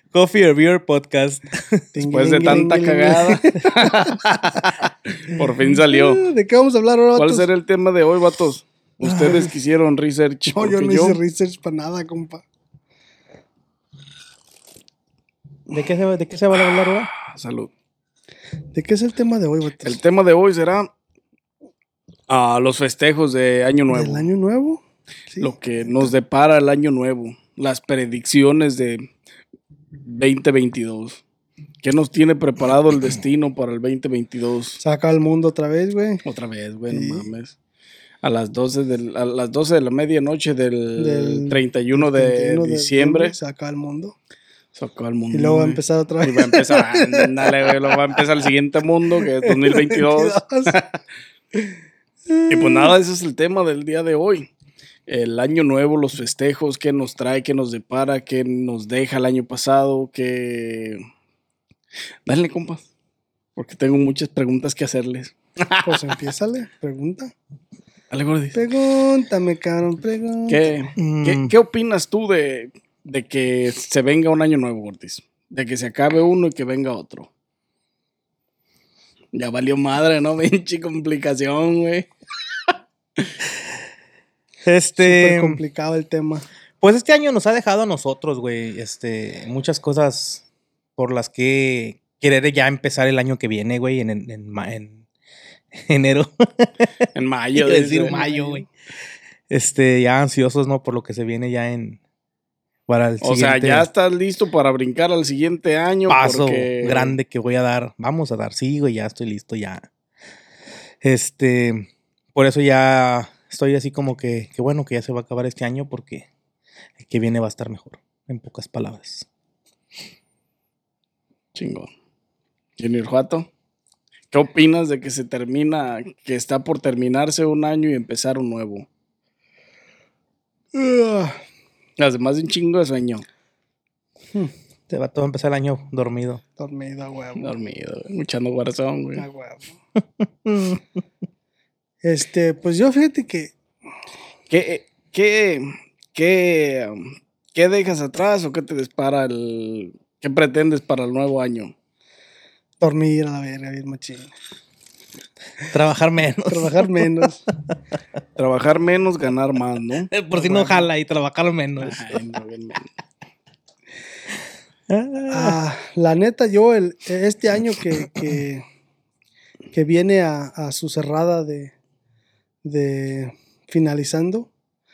Coffee or Beer Podcast. Después de tanta cagada. Por fin salió. ¿De qué vamos a hablar ahora, ¿Cuál será el tema de hoy, vatos? Ustedes que hicieron research. No, yo no hice research para nada, compa. ¿De qué, se, ¿De qué se va a hablar ahora? Salud. ¿De qué es el tema de hoy, vatos? El tema de hoy será ah, los festejos de Año Nuevo. ¿Del año nuevo? Sí. Lo que nos depara el Año Nuevo. Las predicciones de 2022. ¿Qué nos tiene preparado el destino para el 2022? Saca al mundo otra vez, güey. Otra vez, güey, no mames. A las 12 del, a las 12 de la medianoche del, Del 31 de 31 diciembre. Saca al mundo. Sacó al mundo. Y luego va a empezar otra Y vez. va a empezar, ándale, güey, luego va a empezar el siguiente mundo, que es 2022. Y pues nada, ese es el tema del día de hoy. El año nuevo, los festejos, qué nos trae, qué nos depara, qué nos deja el año pasado, qué... Dale, compas, porque tengo muchas preguntas que hacerles. Pues empiézale, pregunta. Dale, Gordis. Pregúntame, cabrón, pregúntame. ¿Qué, qué, Mm. qué opinas tú de, de que se venga un año nuevo, Ortiz? De que se acabe uno y que venga otro. Ya valió madre, ¿no? Pinche complicación, güey. Este, Súper complicado el tema. pues este año nos ha dejado a nosotros, güey, este, muchas cosas por las que querer ya empezar el año que viene, güey, en, en, en en enero. En mayo. Decir mayo, güey. Este, ya ansiosos, ¿no? Por lo que se viene ya en... Para el O sea, ya estás listo para brincar al siguiente año. paso porque- grande que voy a dar. Vamos a dar, sí, güey, ya estoy listo, ya. Este, por eso ya estoy así como que, que bueno que ya se va a acabar este año porque el que viene va a estar mejor, en pocas palabras. Chingón. Junior Juato, ¿qué opinas de que se termina, que está por terminarse un año y empezar un nuevo? Ah, Además de un chingo de sueño. Te va todo a empezar el año dormido. dormido, a huevo. Dormido, escuchando guarazón, güey. A huevo. Este, pues yo fíjate que ¿Qué, qué, qué, qué dejas atrás o qué te dispara el... ¿Qué pretendes para el nuevo año? dormir a la verga, bien machín. Trabajar menos. Trabajar menos. Trabajar menos, ganar más, ¿no? Por si no jala y trabajar menos. Ay, no, bien, bien. Ah, la neta, yo el, este año que, que, que viene a, a su cerrada de, de finalizando,